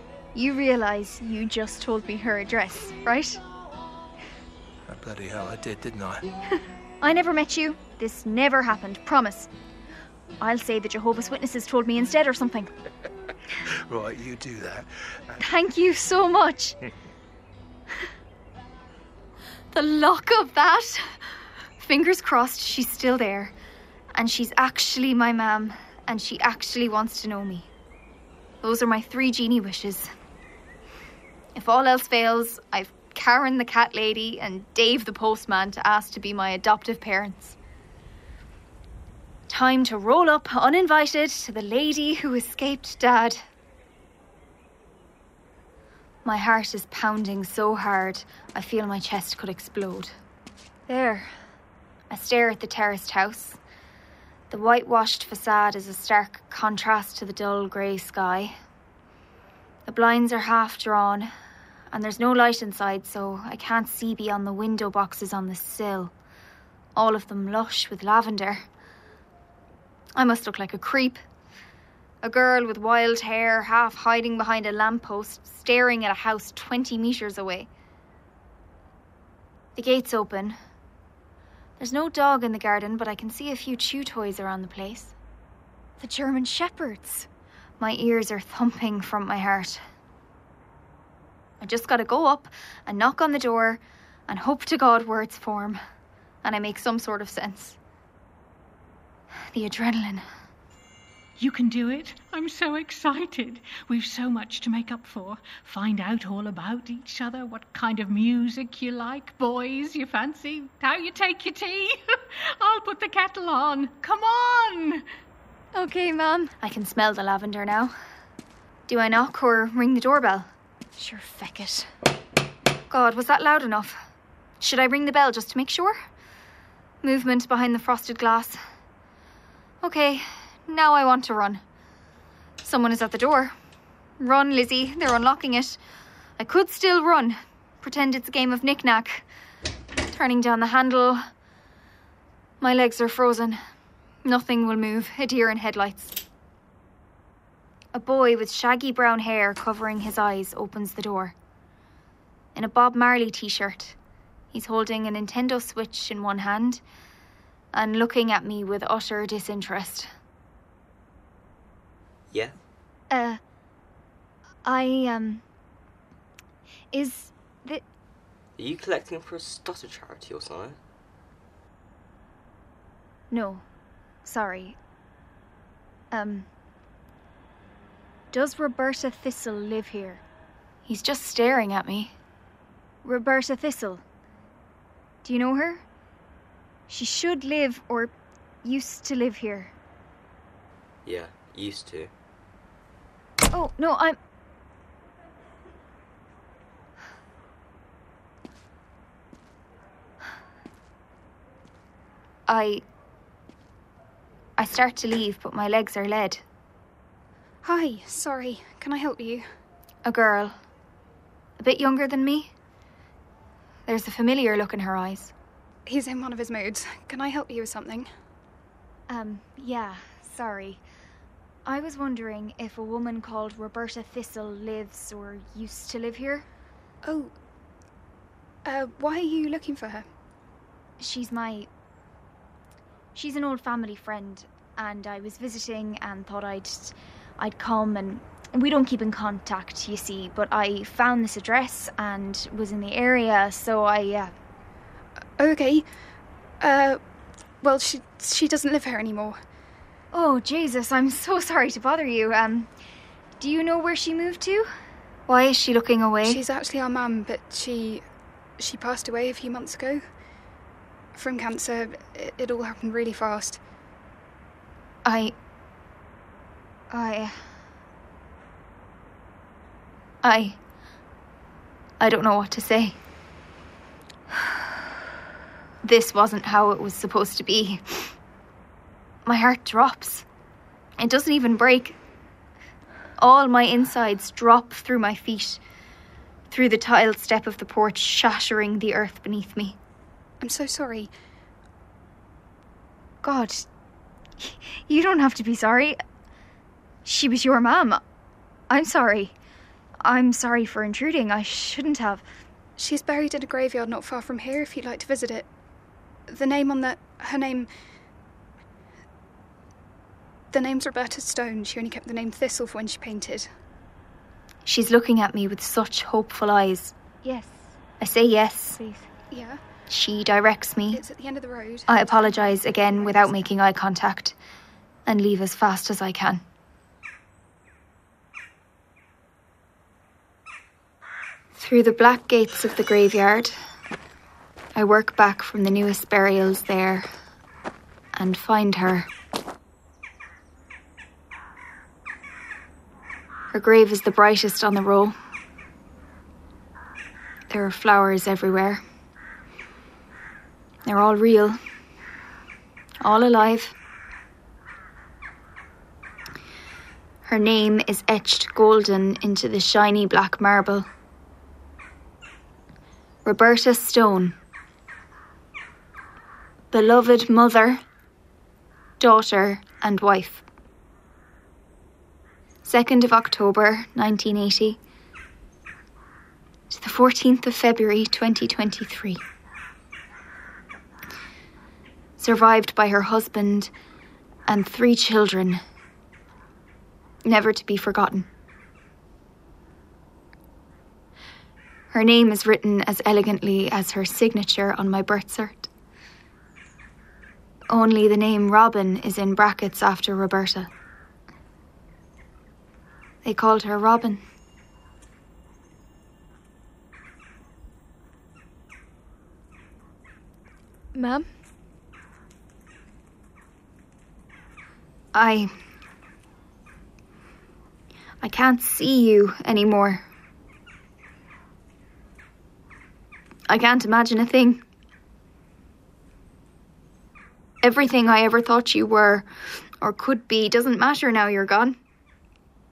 You realize you just told me her address, right? Oh, bloody hell, I did, didn't I? I never met you. This never happened, promise. I'll say the Jehovah's Witnesses told me instead or something. right, you do that. Thank you so much. the luck of that. Fingers crossed she's still there. And she's actually my mam, and she actually wants to know me. Those are my three genie wishes. If all else fails, I've Karen the cat lady and Dave the postman to ask to be my adoptive parents. Time to roll up uninvited to the lady who escaped Dad. My heart is pounding so hard, I feel my chest could explode. There. I stare at the terraced house. The whitewashed facade is a stark contrast to the dull grey sky. The blinds are half drawn, and there's no light inside, so I can't see beyond the window boxes on the sill. All of them lush with lavender. I must look like a creep. A girl with wild hair, half hiding behind a lamppost, staring at a house 20 metres away. The gate's open. There's no dog in the garden, but I can see a few chew toys around the place. The German Shepherds. My ears are thumping from my heart. I just gotta go up and knock on the door and hope to God words form and I make some sort of sense. The adrenaline. You can do it. I'm so excited. We've so much to make up for. Find out all about each other, what kind of music you like, boys you fancy, how you take your tea. I'll put the kettle on. Come on. Okay, Mum. I can smell the lavender now. Do I knock or ring the doorbell? Sure, feck it. God, was that loud enough? Should I ring the bell just to make sure? Movement behind the frosted glass. Okay, now I want to run. Someone is at the door. Run, Lizzy. They're unlocking it. I could still run. Pretend it's a game of knick-knack. Turning down the handle. My legs are frozen. Nothing will move. A deer in headlights. A boy with shaggy brown hair covering his eyes opens the door. In a Bob Marley t shirt, he's holding a Nintendo Switch in one hand and looking at me with utter disinterest. Yeah? Uh, I, um. Is the. Are you collecting for a stutter charity or something? No. Sorry. Um. Does Roberta Thistle live here? He's just staring at me. Roberta Thistle. Do you know her? She should live or used to live here. Yeah, used to. Oh, no, I'm. I. I start to leave, but my legs are lead. Hi, sorry. Can I help you? A girl. A bit younger than me. There's a familiar look in her eyes. He's in one of his moods. Can I help you with something? Um, yeah, sorry. I was wondering if a woman called Roberta Thistle lives or used to live here. Oh. Uh, why are you looking for her? She's my. She's an old family friend, and I was visiting and thought I'd. I'd come and. We don't keep in contact, you see, but I found this address and was in the area, so I. Uh, Okay. Uh, well, she she doesn't live here anymore. Oh, Jesus, I'm so sorry to bother you. Um, do you know where she moved to? Why is she looking away? She's actually our mum, but she she passed away a few months ago from cancer. It, it all happened really fast. I. I. I. I don't know what to say. This wasn't how it was supposed to be. My heart drops. It doesn't even break. All my insides drop through my feet, through the tiled step of the porch, shattering the earth beneath me. I'm so sorry. God, you don't have to be sorry. She was your mum. I'm sorry. I'm sorry for intruding. I shouldn't have. She's buried in a graveyard not far from here if you'd like to visit it. The name on the. her name. The name's Roberta Stone. She only kept the name Thistle for when she painted. She's looking at me with such hopeful eyes. Yes. I say yes. Please. Yeah. She directs me. It's at the end of the road. I apologise again without making eye contact and leave as fast as I can. Through the black gates of the graveyard, I work back from the newest burials there and find her. Her grave is the brightest on the row. There are flowers everywhere. They're all real, all alive. Her name is etched golden into the shiny black marble. Roberta Stone. Beloved mother, daughter, and wife. 2nd of October 1980 to the 14th of February 2023. Survived by her husband and three children, never to be forgotten. Her name is written as elegantly as her signature on my birth cert. Only the name Robin is in brackets after Roberta. They called her Robin. Ma'am? I. I can't see you anymore. I can't imagine a thing. Everything I ever thought you were or could be doesn't matter now you're gone.